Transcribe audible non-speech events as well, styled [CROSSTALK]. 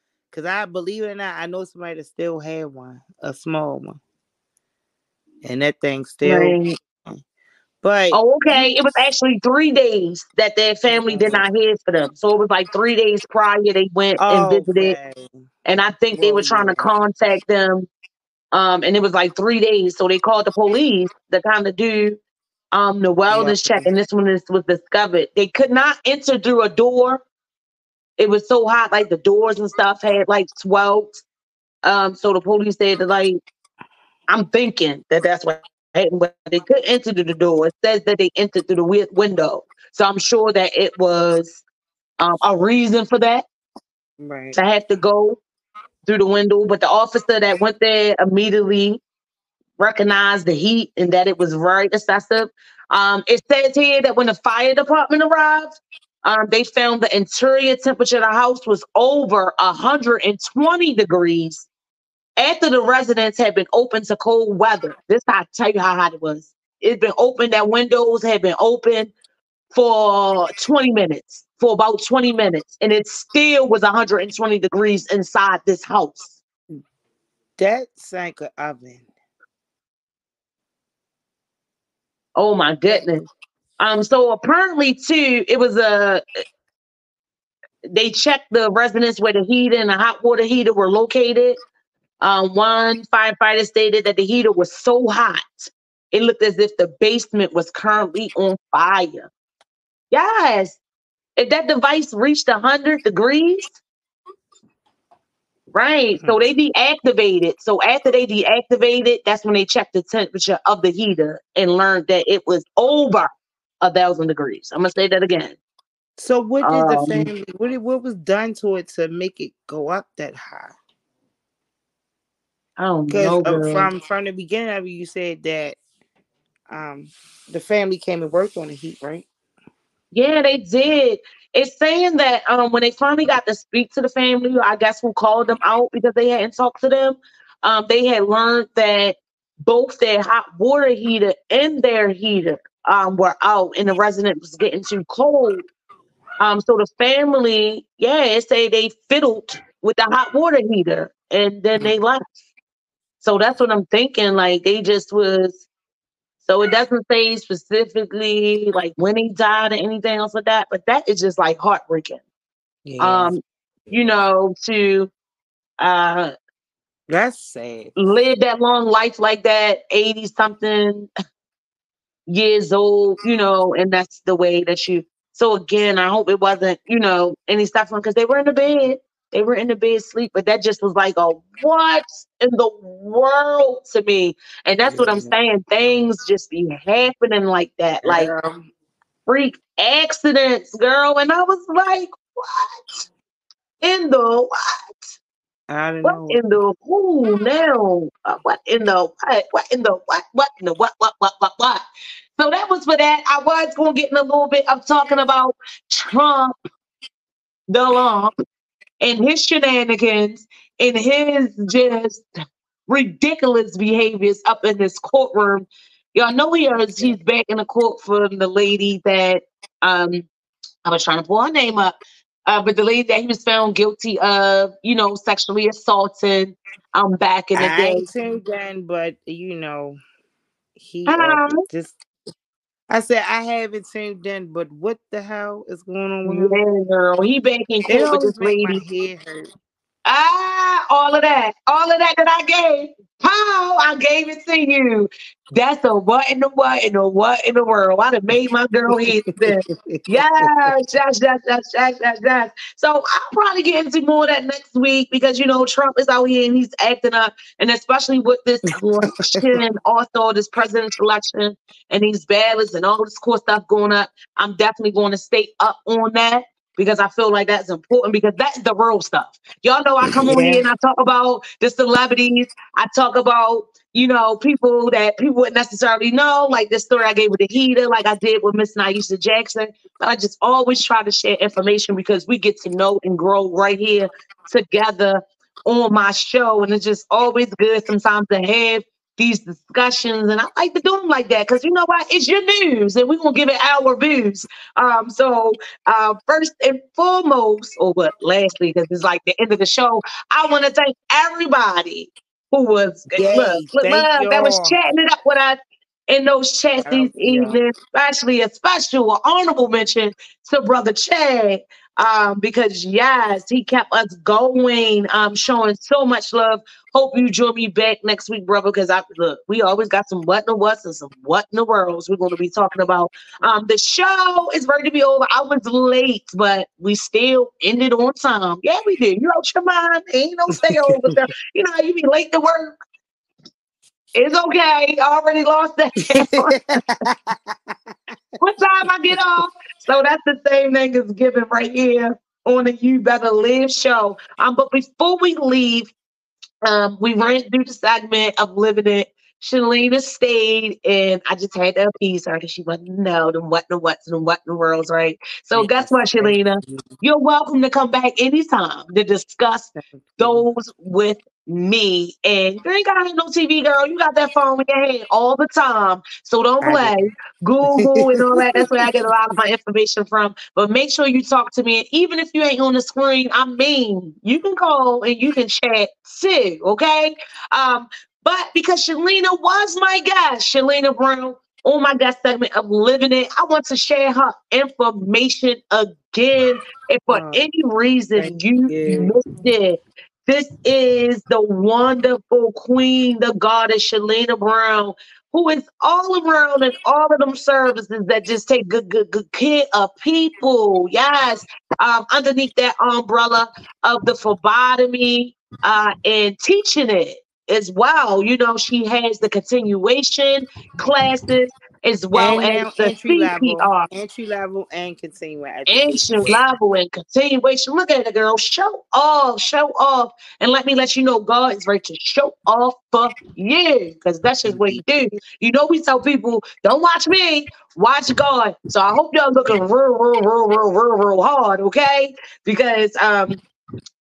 Cause I believe it or not, I know somebody that still had one, a small one. And that thing still Right. But Oh, okay. It was actually three days that their family did not hear for them. So it was like three days prior they went and visited. okay. And I think they were trying to contact them. Um, and it was like three days. So they called the police to kind of do um the wellness check. And this one is, was discovered. They could not enter through a door. It was so hot, like the doors and stuff had like swelled. Um, so the police said that like I'm thinking that that's what happened, but they couldn't enter through the door. It says that they entered through the wi- window. So I'm sure that it was um, a reason for that Right. to have to go through the window. But the officer that went there immediately recognized the heat and that it was very excessive. Um, it says here that when the fire department arrived, um, they found the interior temperature of the house was over 120 degrees after the residence had been open to cold weather. This I tell you how hot it was. It's been open, that windows had been open for 20 minutes, for about 20 minutes, and it still was 120 degrees inside this house. That's like an oven. Oh my goodness. Um, so apparently too, it was a they checked the residence where the heater and the hot water heater were located. Um, one firefighter stated that the heater was so hot, it looked as if the basement was currently on fire. Yes, if that device reached 100 degrees, right? So they deactivated. So after they deactivated, that's when they checked the temperature of the heater and learned that it was over a thousand degrees. I'm gonna say that again. So what did the Um, family what what was done to it to make it go up that high? I don't Because know. uh, girl. from from the beginning of it, you said that um the family came and worked on the heat, right? Yeah, they did. It's saying that um when they finally got to speak to the family, I guess who called them out because they hadn't talked to them, um, they had learned that both their hot water heater and their heater um were out and the resident was getting too cold. Um, so the family, yeah, it say they fiddled with the hot water heater and then they left. So that's what I'm thinking. Like they just was so it doesn't say specifically like when he died or anything else like that, but that is just like heartbreaking. Yeah. Um, you know, to uh that's sad. live that long life like that, 80 something years old, you know, and that's the way that you so again, I hope it wasn't, you know, any stuff because they were in the bed. They were in the bed sleep, but that just was like a what in the world to me. And that's what I'm saying. Things just be happening like that. Like freak accidents, girl. And I was like, what? In the what? I don't What know. in the who now? Uh, what in the what? What in the what? What in the what? What? What? What? What? So that was for that. I was going to get in a little bit of talking about Trump, the law, and his shenanigans and his just ridiculous behaviors up in this courtroom. Y'all know he is, he's back in the court for the lady that um I was trying to pull her name up. Uh, but the lady that he was found guilty of, you know, sexually assaulting um back in the I day. ain't tuned in, but you know, he uh, just. I said I haven't tuned in, but what the hell is going on with him? Girl. He back in It court with this lady. my head hurt. Ah, all of that, all of that that I gave. Pow, I gave it to you. That's a what in the what in the what in the world. I'd have made my girl head spin. Yes, yes, yes, yes, yes, yes, yes. So I'll probably get into more of that next week because you know Trump is out here and he's acting up, and especially with this election, also this presidential election and these ballots and all this cool stuff going up. I'm definitely going to stay up on that. Because I feel like that's important because that's the real stuff. Y'all know I come on here and I talk about the celebrities. I talk about, you know, people that people wouldn't necessarily know, like the story I gave with the heater, like I did with Miss Neisha Jackson. But I just always try to share information because we get to know and grow right here together on my show. And it's just always good sometimes to have these discussions. And I like to do them like that because you know what? It's your news and we're going to give it our views. Um, so, uh, first and foremost, or what, lastly, because it's like the end of the show, I want to thank everybody who was, Yay, look, look, thank that was chatting it up with us. In those chats these evenings, especially a special honorable mention to Brother Chad um, because yes, he kept us going, um, showing so much love. Hope you join me back next week, brother. Because I look, we always got some what in the what's and some what in the worlds we're going to be talking about. Um, the show is ready to be over. I was late, but we still ended on time. Yeah, we did. You out your mind? Ain't no stay over there. [LAUGHS] You know, you be late to work. It's okay. I already lost that. [LAUGHS] what time I get off? So that's the same thing as giving right here on the You Better Live show. Um, but before we leave, um, we ran through the segment of living it. Shelena stayed, and I just had to appease her because she wanted to know the what and what's and what in the world's right. So guess what, Shelena? you. You're welcome to come back anytime to discuss those with me. And you ain't gotta no TV, girl. You got that phone in your hand all the time. So don't play. Google and all that. That's where I get a [LAUGHS] lot of my information from. But make sure you talk to me. And even if you ain't on the screen, I mean, you can call and you can chat too. Okay. Um, but because Shelena was my guest, Shelena Brown, on my guest segment of Living It, I want to share her information again. If for Oh, any reason you you. missed it, this is the wonderful queen, the goddess Shelena Brown, who is all around in all of them services that just take good, good, good care of people. Yes, um, underneath that umbrella of the phlebotomy uh, and teaching it as well. You know, she has the continuation classes as well and as the entry level, CPR entry level, and continuing entry level and continuation. Look at the girl. Show off, show off. And let me let you know God is ready to show off for you. Because that's just what he do. You know, we tell people, don't watch me, watch God. So I hope y'all looking real, real, real, real, real, real hard, okay? Because um